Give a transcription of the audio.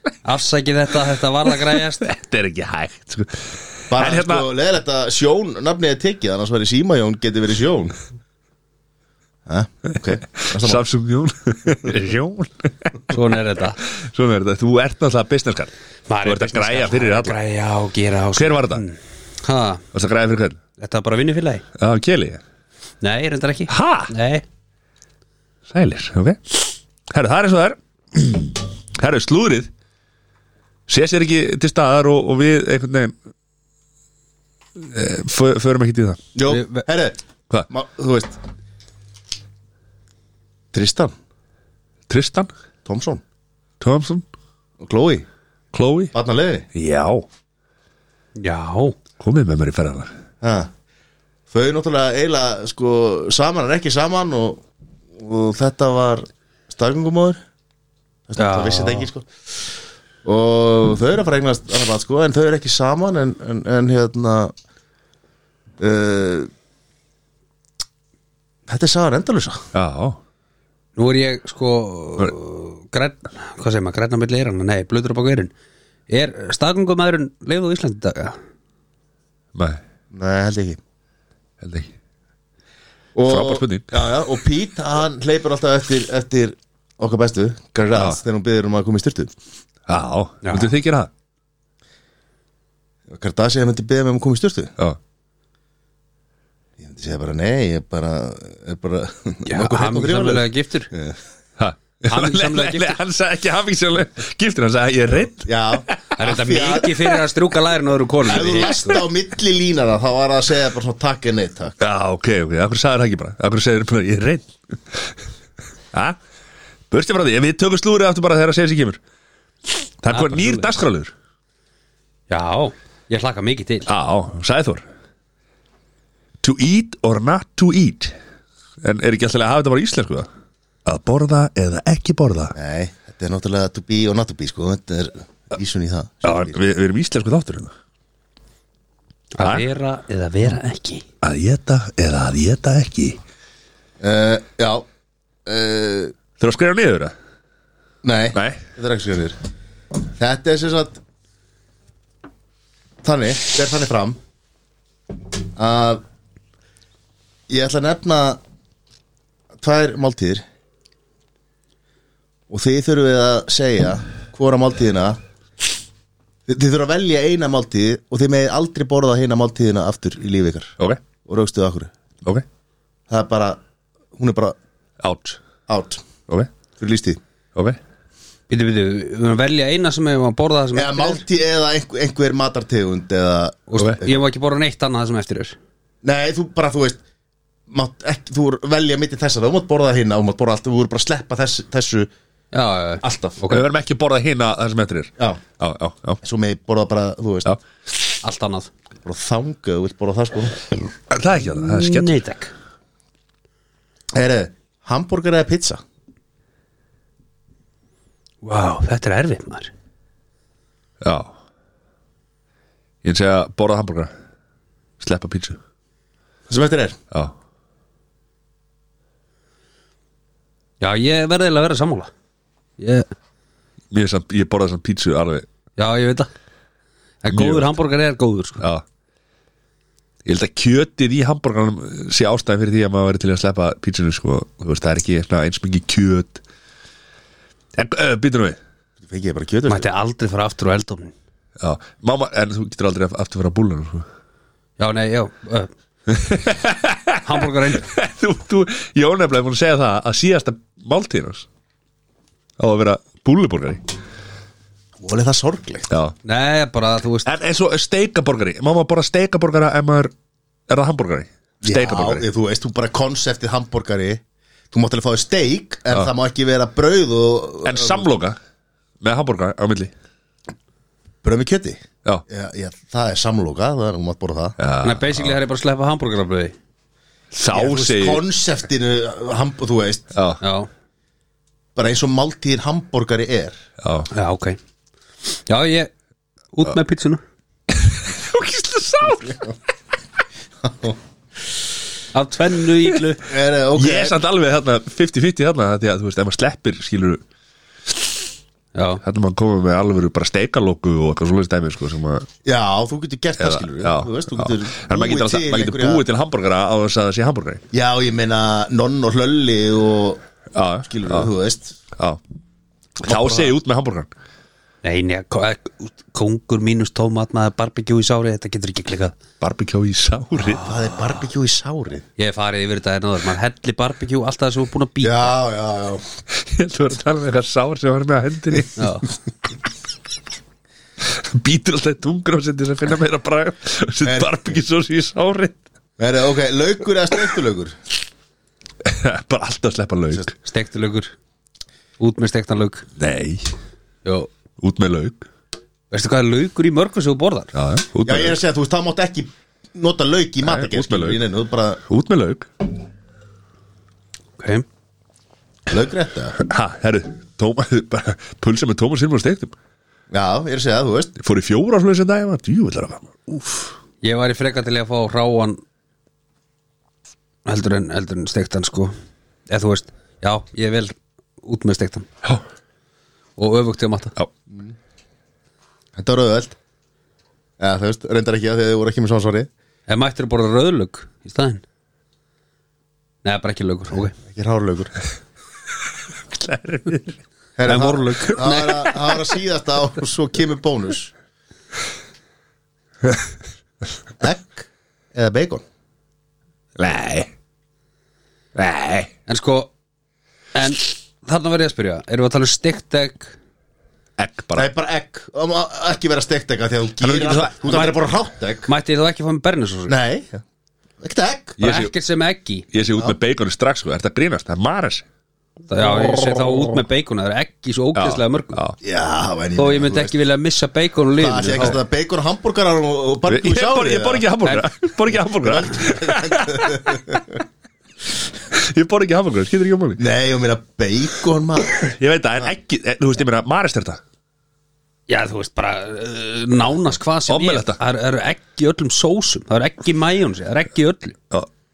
Afsækið þetta, þetta var það græjast Þetta er ekki hægt sko. Bara En hérna- sko, leðilegt að sjón, nafnið er tekið, annars verið símajón geti verið sjón Hæ, ok Næsta mál. Samsung Jón Jón Svona er þetta Svona er þetta Þú ert náttúrulega business card Þú ert að græja Mm. fyrir alla Græja og gera og Hver var þetta? Ha, Þú ert að græja fyrir hvern? þetta var bara vinnufélagi Já, Keli Nei, reyndar ekki Ha? Nei, Sælir, ok Herru, það er eins og það er Herru, slúðrið sé sér ekki til staðar og, og við einhvern veginn eh, fö- förum ekki til það Jó, Við- við- herri Hvað? ma- Þú veist Tristan Tristan, Thompson Thompson, og Chloe Chloe Barnalegi Já, Já komið með mér í ferðarna Ha. Þau náttúrulega eiginlega sko, saman en ekki saman og, og þetta var staðgöngumóður það Já. vissi þetta ekki sko. og þau eru að fara að eignast annað barn, sko, en þau eru ekki saman en, en, en hérna uh, þetta er sagan endalusa Já, Nú er ég sko græn, hvað segir maður, grænna milli eyrana nei, blöður á bak eyrun er staðgöngumæðurinn leið á Íslandi í dag eða? nei, nei, held ég ekki held ekki og, Frábær spurning. já, já, og Pete, hann hleypur alltaf eftir, eftir okkar bestu, Garras, þegar hún byrður um að koma í styrtu Já, Já. myndu þið gera það? Gardas ég myndi byrða með um að koma í styrtu Já, Ég myndi segja bara nei, ég bara, ég bara Já, nokkuð hreinn hann og drífalegur. samlega giftur ha Hamingjusamlega Nei, giftur. nei, Hann sagði ekki hafingsamlega giftur Hann sagði ég er reynd Já, Það er þetta Af því að mikið sko. fyrir að strjúka lærin og öðru konu Ef þú last á milli línana þá var það að segja bara svona takk en neitt takk Já, ok, ok, akkur sagði það ekki bara Akkur segir bara ég er reynd Ha? Bursti bara því, ef við tökum slúrið aftur bara þegar að segja sér kemur Það er Það er hvað bara nýr svoleiðis. dagskráluður Já, ég hlakka mikið til Já, sagði Þór To eat or not to eat En er ekki alltaf að hafa þetta bara í íslensku það? Að borða eða ekki borða Nei, þetta er náttúrulega to be og not to be sko Þetta er ísun í það Já, en við, við erum íslensku þáttur hérna Að vera eða vera ekki Að geta eða að geta ekki uh, Já uh, Þurfa að skrifa niður það? Nei, Nei. þetta er ekki skjönir Þetta er sem sagt Þannig, þetta er þannig fram að ég ætla að nefna tvær máltíðir og þið þurfum við að segja hvora máltíðina þið, þið þurfum að velja eina máltíð og þið megið aldrei borða hina máltíðina aftur í lífi ykkar Ok, og raukstuðu okkur ok, það er bara, hún er bara out out Ok, fyrir lístíð ok Býtu, býtu, við erum að velja eina sem hefum að borða það sem eða eftir er máltíð eða einhver, einhver matartegund eða Og Ok. Ég má ekki borða neitt annað það sem eftir er nei, þú bara, þú veist mátt ekki, þú velja mitt í þessar þú mátt borða hérna, þú mátt borða allt þú voru bara að sleppa þess, þessu Já, já, já. alltaf Við verðum ekki að borða hina það sem eftir er já, Já, já, já, svo með borða bara, þú veist já. allt annað bara þangað, þú vilt borða það sko Það er ekki að það, það er skemmt Nei, takk heyrðu, hambúrgar eða pizza Vá, þetta er erfitt maður Mm. Já Ég vil segja borða hambúrgar Sleppa pítsu það sem eftir er, Já, Já, ég verði eiginlega að vera sammála ég... Mér er samt, ég borða samt pítsu alveg Já, ég veit það En Mjög góður gott. hambúrgar er góður sko. Já Ég held að kjötið í hambúrgaranum sé ástæðan fyrir því að maður verið til að sleppa pítsunum sko, þú veist, það er ekki svona eins mikið kjöt En uh, býtum við fekk ég bara kjötu Mætti aldrei fara aftur á eldofnin Já, máma, en þú getur aldrei aftur að fara að búlunum sko. Já, nei, já uh. Hambúrgarinn þú, þú, Jón er bara búin að segja það að síðasta máltíðin hans á að vera búluborgari volið það sorglegt Já Nei, bara þú veist En eins og steikaborgari, má maður bara steikaborgara ef maður, er það hambúrgari? Steikaborgari Já, þú veist, þú bara konseptið hambúrgari þú mátt alveg fá þér steik en það má ekki vera brauð og En samloka með hambúrgari á milli brauð með kjöti Já, já, já, það er samloka, það er, þú mátt borða það Ah. Þannig að basically það er ég bara að sleppa hambúrgarabröði þá Já, þú veist, segir Konseptinu, ham- þú veist Já, Já, Bara eins og máltíðin hambúrgari er já já, ok Já, ég, út með pítsuna Þú kýrstu sár Af tvennu íglu Er það ok? Ég er samt alveg þarna 50-50 þarna Því að þú veist, ef maður sleppir skilur Já, Þarna maður komið með alveg bara steikalóku Og eitthvað svoleiðis dæmi sko, sem að, Já, þú getur gert það skilur já, Þú veist, þú já. getur En maður getur, alltaf, maður getur búið til hambúrgara Á þess að það sé hambúrgari Já, ég meina nonn og hlölli og Já, skilur já, þú veist já. Þá segi ég út með hambúrgaran nei, nei, ko- eh, kóngur mínus tómat maður barbekjú í sári, þetta getur ekki klikað Barbecue í sári Hvað er barbekjú í sárið? Ég hef farið yfir þetta hérna áður, maður helli barbekjú alltaf þess að við búin að býta Já, já, já Þú verður að tala um eitthvað sár sem var með að hendinni Já. Býtur alltaf í tungur og setur þess að finna meira bræð Setur En- barbekisós í sárið Herri, ok, laukur eða steikturlaukur Bara alltaf að sleppa lauk Stektu laukur Út með stektan lauk Nei, Jó út með lauk Veistu hvað er laukur í mörgum sem þú borðar? Já, já, út Já, með ég er að lauk segja, þú veist, það mátt ekki nota lauk í matagerð út með lauk. skilur, í neinu, þú bara Út með lauk Ok laukrétta Ha, herru, tóma, bara pulsa með Tómas Silmar steiktum Já, ég er að segja, þú veist Ég Fór í fjóra flöðu sem dag Ég var djúvillar að fama Úf Ég var í frekar til í að fá ráan heldur en, heldur en steiktan sko eða þú veist, já, ég er vel út með steiktan Já, og öfugt ég að matta já Þetta var auðvöld Já, þú veist, reyndar ekki að þið voru ekki með svona svari Ef mættir að borða rauðlaug í staðinn Nei, bara ekki laugur, ok Ekki hárlaukur Klærið Herra, En það- vorlauk. Það var að- það var að síðasta og svo kemur bónus Egg eða bacon Nei Nei En sko, en þarna verð ég að spyrja Erum við að tala um steikteg Egg Það bara er bara egg, það má ekki vera steikt egg af Því að þú Það er gerir ekki alltaf, það- þú þarf að vera bara rátt egg Mætti ég þá ekki að fá með bernisósu? Nei, ekkert egg Ég Bara sé- ekkert sem ekki Ég sé út með beikonið strax sko Er þetta grínast? Það er maris Já, ég sé þá út með beikona Það er ekki svo ógeðslega mörgum Já Já, en Þó ég myndi ekki vilja missa beikon og Það er liðinu ekki að bacon og hambúrgarar og og Ég, barbecue ég, bor, ég bor ekki hambúrgara Ég bor ekki hambúrgara Ég bor ekki hambúrgara, skilur ekki um hambúrgara Nei, ég meina bacon maður Ég veit það, en ekki, en, þú veist, ég meina, marist þetta Já, þú veist, bara uh, nánast hvað sem Ofmel er þetta. Það eru ekki í öllum sósum Það eru ekki mæjónsi, það eru ekki í öllu Já,